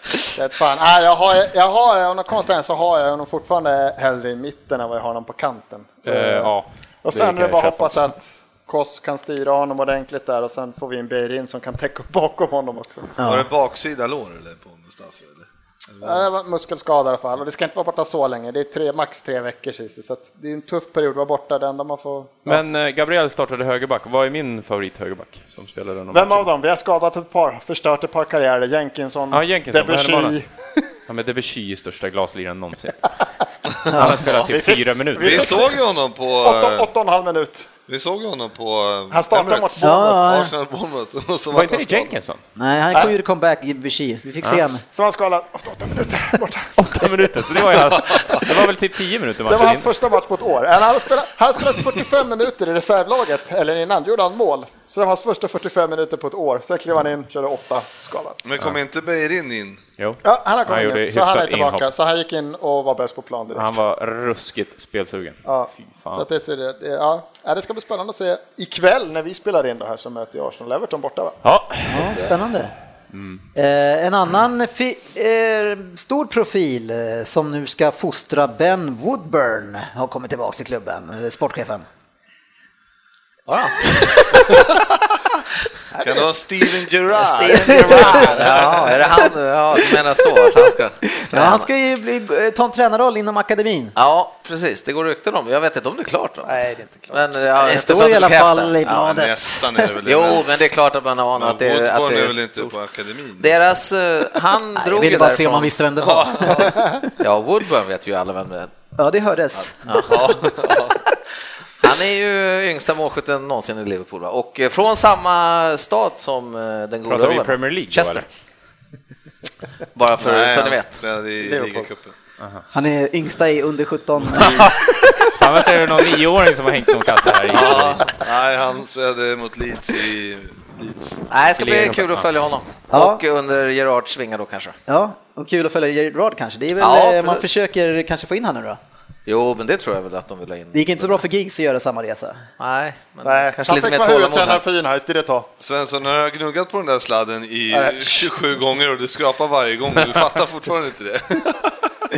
Jag vet fan. Nej, jag har, jag har av någon konstig anledning så har jag honom fortfarande hellre i mitten än vad jag har honom på kanten. Eh, ja, och sen kan är det jag bara köpa. hoppas att Koss kan styra honom ordentligt där och sen får vi in Beirin som kan täcka upp bakom honom också. Var det baksida lår eller på Mustafi? Eller? Ja, det var muskelskada i alla fall och det ska inte vara borta så länge. Det är tre, max tre veckor sist så att det är en tuff period att vara borta. Det enda man får... Men eh, Gabriel startade högerback. Vad är min favorit högerback som spelade den Vem av dem? Vi har skadat ett par, förstört ett par karriärer. Jenkinson, Ja, Jenkinson. Vad hände med honom? Debussy. Ja, men Debussy är största glasliraren någonsin. Han har spelat typ fyra Vi minuter. såg ju honom på... Åtta, eh, åtta och en halv minut. Vi såg ju honom på... eh, Han startade mot Emirates. Bournemouth. Ja, ja. Arsenal Bournemouth. Och så Var vart inte han det skadad. Jenkinson? Nej, Ah. han kom ju comeback i Vichy. Vi fick se han. Så han skadade åtta, åtta minuter borta. Åtta minuter, så det var, ju hans, det var väl typ tio minuter Det var matchen hans in. första match på ett år. Han hade spelat, han hade spelat 45 minuter i reservlaget, eller innan, gjorde han mål. Så det var hans första 45 minuter på ett år. Sen klev han in, körde åtta, skadad. Men kom inte Beirin in? Jo. Ja, han Han har kommit gjorde in, så han är hyfsat tillbaka. inhopp. Så han gick in och var bäst på plan direkt. Han var ruskigt spelsugen. Ja, Fy så fan. att det, ser det, det, ja. Ja, det ska bli spännande att se ikväll när vi spelar in det här så möter jag Arsenal Everton borta va? Ja, Ja, spännande. Mm. Eh, en annan fi- eh, stor profil eh, som nu ska fostra Ben Woodburn har kommit tillbaka till klubben, eh, sportchefen. Kan det vara Steven Gerrard? Ja, är det han? Ja, du menar så att han ska Ja, han ska ju bli, eh, ta en tränarroll inom akademin. Ja, precis. Det går rykten om. Jag vet inte om det är klart. Då. Nej, det är inte klart. Men, ja, Det jag står får inte i alla bekräfta. fall i Ja, bladet. Nästan är det väl det. Jo, men- men det är klart att man anar men att det är... Att Woodburn det är är väl inte stort. på akademin? Deras... eh, Han Nej, jag drog ju ville bara se om han därifrån. visste vem det var. Ja, Woodburn vet ju alla vem det är. Ja, det hördes. Han är ju yngsta målskytten någonsin i Liverpool va? och eh, från samma stad som eh, den goda Pratar vi Owen. Premier League då, Chester. eller? Bara för så ni han vet. spelade i Liverpool. ligacupen. Han är yngsta i under 17. annars är det någon nioåring som har hängt någon kasse här i. Ja, nej, han spelade mot Leeds i Leeds. Nej, det ska bli League. kul att följa honom. Ja. Och under Gerards vingar då kanske. Ja, och kul att följa Gerard kanske. Det är väl, Ja, eh, man precis. försöker kanske få in honom nu då. Jo, men det tror jag väl att de vill ha in. Det gick inte så bra för Giggs att göra samma resa. Nej, men Nej, kanske han lite mer fick vara tålamod huvudtränare här. för United ett tag. Svensson, har jag gnuggat på den där sladden i Nej. 27 gånger och du skrapar varje gång. Du fattar fortfarande inte det.